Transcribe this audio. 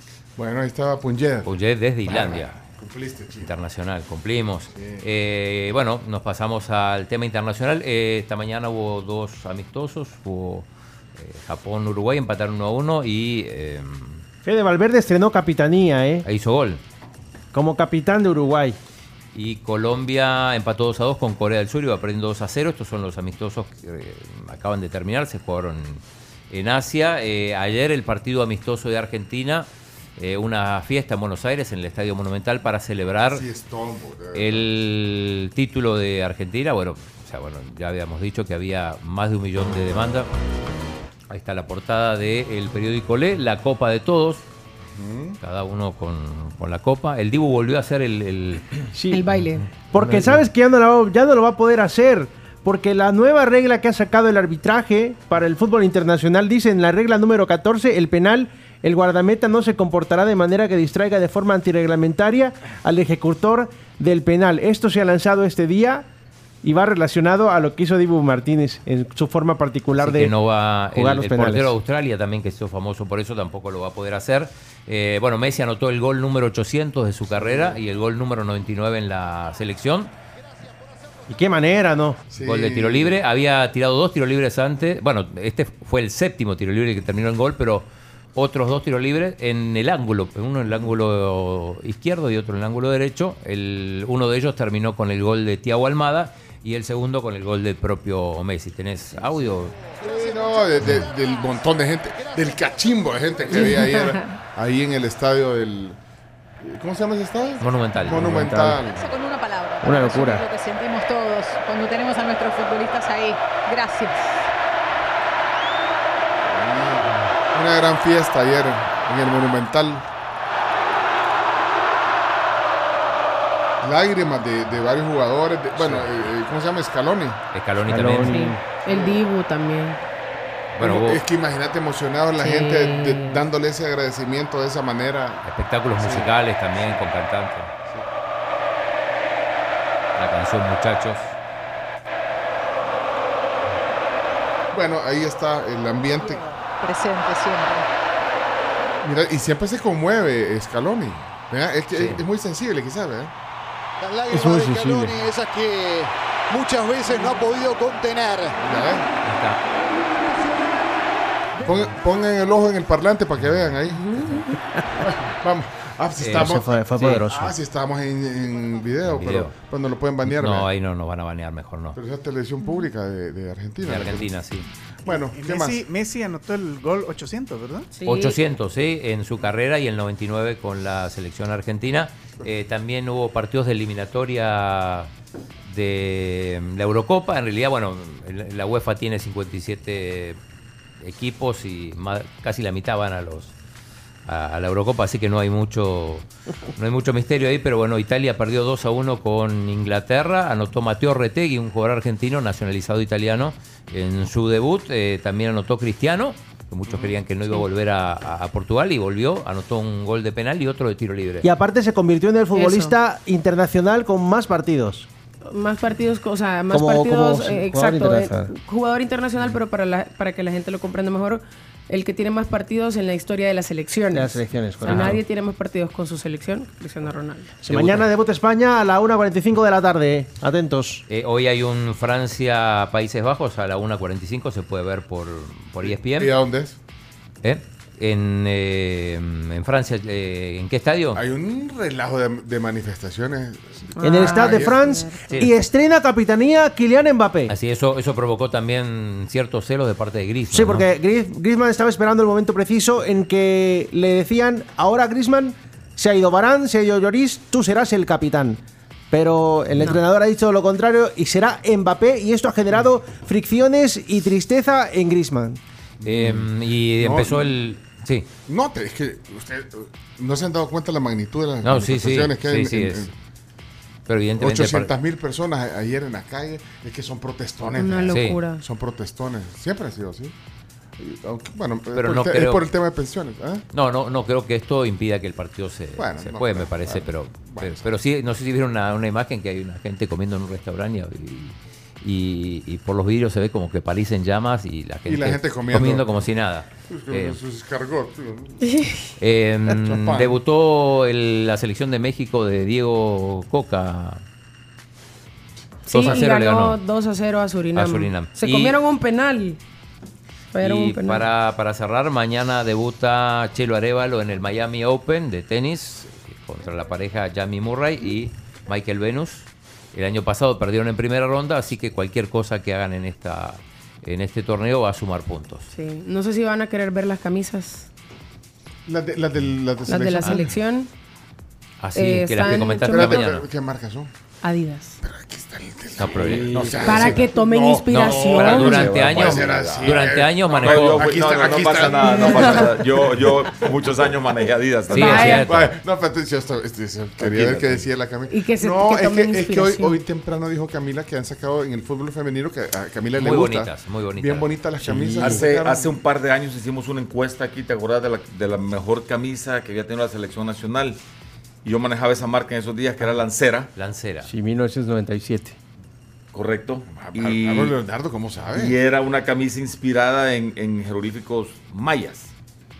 Bueno, ahí estaba Punjed. Oye, desde Islandia. Cumpliste, chico. Internacional, cumplimos. Eh, bueno, nos pasamos al tema internacional. Eh, esta mañana hubo dos amistosos. Hubo eh, Japón-Uruguay, empataron 1 a 1 y eh, Fede Valverde estrenó capitanía, ¿eh? ahí hizo gol. Como capitán de Uruguay. Y Colombia empató 2 a 2 con Corea del Sur y va perdiendo 2 a 0. Estos son los amistosos que eh, acaban de terminar, se jugaron en Asia. Eh, ayer el partido amistoso de Argentina, eh, una fiesta en Buenos Aires, en el Estadio Monumental, para celebrar Sí, es tombo. de verdad. el título de Argentina, bueno, o sea, bueno, ya habíamos dicho que había más de un millón de demandas. Ahí está la portada del periódico Le, la Copa de Todos, Cada uno con, con la copa. El Dibu volvió a hacer el. el- El baile. Porque sabes que ya no, la va- ya no lo va a poder hacer. Porque la nueva regla que ha sacado el arbitraje para el fútbol internacional dice en la regla número 14, el penal, el guardameta no se comportará de manera que distraiga de forma antirreglamentaria al ejecutor del penal. Esto se ha lanzado este día y va relacionado a lo que hizo Dibu Martínez en su forma particular Así de que no va el, jugar los el penales. portero de Australia también que es famoso por eso tampoco lo va a poder hacer Eh, bueno Messi anotó el gol número 800 de su carrera y el gol número 99 en la selección Y qué manera, ¿no? gol de tiro libre había tirado dos tiros libres antes bueno este fue el séptimo tiro libre que terminó en gol pero otros dos tiros libres en el ángulo uno en el ángulo izquierdo y otro en el ángulo derecho el uno de ellos terminó con el gol de Tiago Almada y el segundo con el gol del propio Messi tenés audio Sí, no, de- de- del montón de gente, del cachimbo de gente que había ayer ahí en el estadio del. ¿Cómo se llama ese estadio? Monumental. Monumental. Eso con una palabra. Una Eso locura. es Lo que sentimos todos cuando tenemos a nuestros futbolistas ahí. Gracias. Una gran fiesta ayer en el Monumental. Lágrimas de, de varios jugadores. de- bueno, eh, eh, ¿cómo se llama? Scaloni. Scaloni también. Sí. El Dibu también. Bueno, hubo- es que imagínate emocionado la Sí. gente de- dándole ese agradecimiento de esa manera. Espectáculos Sí. musicales también con cantantes. La canción Muchachos. Bueno, ahí está el ambiente. Presente siempre. Mira, y siempre se conmueve Scaloni. ¿verdad? Es, que Sí. es- es muy sensible, quizás, ¿verdad? Las Es lágrimas muy de sensible. Scaloni, esas que muchas veces no ha podido contener. Pongan, pongan el ojo en el parlante para que vean ahí. Vamos. Ah, si Eh, estamos. eso fue- fue Sí. poderoso. Ah, si estamos en, en video, En video. pero cuando lo pueden banear. No, ¿verdad? ahí no nos van a banear, mejor no. Pero esa es televisión pública de, de Argentina. De Argentina, sí. Bueno, Y ¿qué Messi, Messi anotó el gol 800, ¿verdad? 800, sí, ¿eh? en su carrera y el 99 con la selección argentina. Eh, también hubo partidos de eliminatoria de mm, la Eurocopa. En realidad, bueno, el- la UEFA tiene 57 equipos y ma- casi la mitad van a los a, a la Eurocopa, así que no hay mucho no hay mucho misterio ahí, pero bueno, Italia perdió 2 a 1 con Inglaterra, anotó Mateo Retegui, un jugador argentino nacionalizado italiano en su debut, eh, también anotó Cristiano, que muchos creían que no iba a volver a, a- a Portugal y volvió, anotó un gol de penal y otro de tiro libre. Y aparte se convirtió en el futbolista internacional con más partidos. Más partidos, o sea, más Como- partidos, como eh, jugador exacto, eh, internacional. jugador internacional, pero para, la- para que la gente lo comprenda mejor, el que tiene más partidos en la historia de las selecciones. De las selecciones, O sea, correcto. nadie tiene más partidos con su selección que Cristiano Ronaldo. Sí, mañana debuta España a la 1.45 de la tarde. Atentos. Eh, hoy hay un Francia-Países Bajos a la 1.45, se puede ver por, por E ESPN. ¿Y a dónde es? ¿Eh? En, eh, en Francia, eh, ¿en qué estadio? Hay un relajo de, de manifestaciones. En Ah, el Stade de Ayer. France Sí. y estrena capitanía Kylian Mbappé. Así eso, eso provocó también ciertos celos de parte de Griezmann. Sí, ¿no? porque Griez- Griezmann estaba esperando el momento preciso en que le decían, ahora Griezmann se ha ido Barán, se ha ido Lloris, tú serás el capitán. Pero el entrenador ha dicho lo contrario y será Mbappé y esto ha generado fricciones y tristeza en Griezmann. Eh, y No. empezó el. Sí. No, te- es que usted no se han dado cuenta de la magnitud de las No, sí, sí. manifestaciones que hay sí, en- sí, en- es. en- Pero evidentemente. 800 mil personas a- ayer en la calle. Es que son protestones. Una ¿verdad? locura. Son protestones. Siempre ha sido así. Y, aunque, bueno, es, Pero por no el te- es creo- por el tema de pensiones. ¿eh? No, no, no creo que esto impida que el partido se, Bueno, se no juegue, creo. me parece, Bueno, pero, bueno, pero, pero sí, no sé si vieron una, una imagen que hay una gente comiendo en un restaurante y, y- y por los vidrios se ve como que París en llamas y la gente, Y la gente comiendo. como si nada. Eh, Sus cargots, eh, Champán. debutó el- la selección de México de Diego Coca. Sí, 2 a y 0 le ganó ganó. 2 a 0 a Surinam. A Surinam. Se Y- comieron un penal. Fallaron Y un penal. para, para cerrar, mañana debuta Chelo Arevalo en el Miami Open de tenis eh, contra la pareja Jamie Murray y Michael Venus. El año pasado perdieron en primera ronda, así que cualquier cosa que hagan en esta en este torneo va a sumar puntos. Sí. No sé si van a querer ver las camisas, Las de, las de, las de las de la selección. selección. Ah. Así Eh, que las que están comentaste hecho- mañana. ¿Qué marcas son? Adidas. No, pero- No seas Para así. que tomen inspiración. Para no, durante no años, puede ser así. durante años No, manejó. yo fui- no, no, no pasa nada, no pasa nada. Yo, yo muchos años manejé Adidas también. Vaya, No, espérate, yo estaba- este, yo quería ver Tranquila, qué decía la Camila. Y que se- no, que es tomen que, es que hoy, inspiración. hoy temprano dijo Camila que han sacado en el fútbol femenino que a Camila le Muy gusta. bonitas, muy bonitas. Bien bonitas las camisas. que Hace, sacaron. hace un par de años hicimos una encuesta aquí, ¿te acordás de la, de la mejor camisa que había tenido la selección nacional? Y yo manejaba esa marca en esos días, que era Lancera. Lancera. Sí, 1997. Correcto. Ah, Pablo Leonardo, ¿cómo sabe? Y era una camisa inspirada en, en jeroglíficos mayas.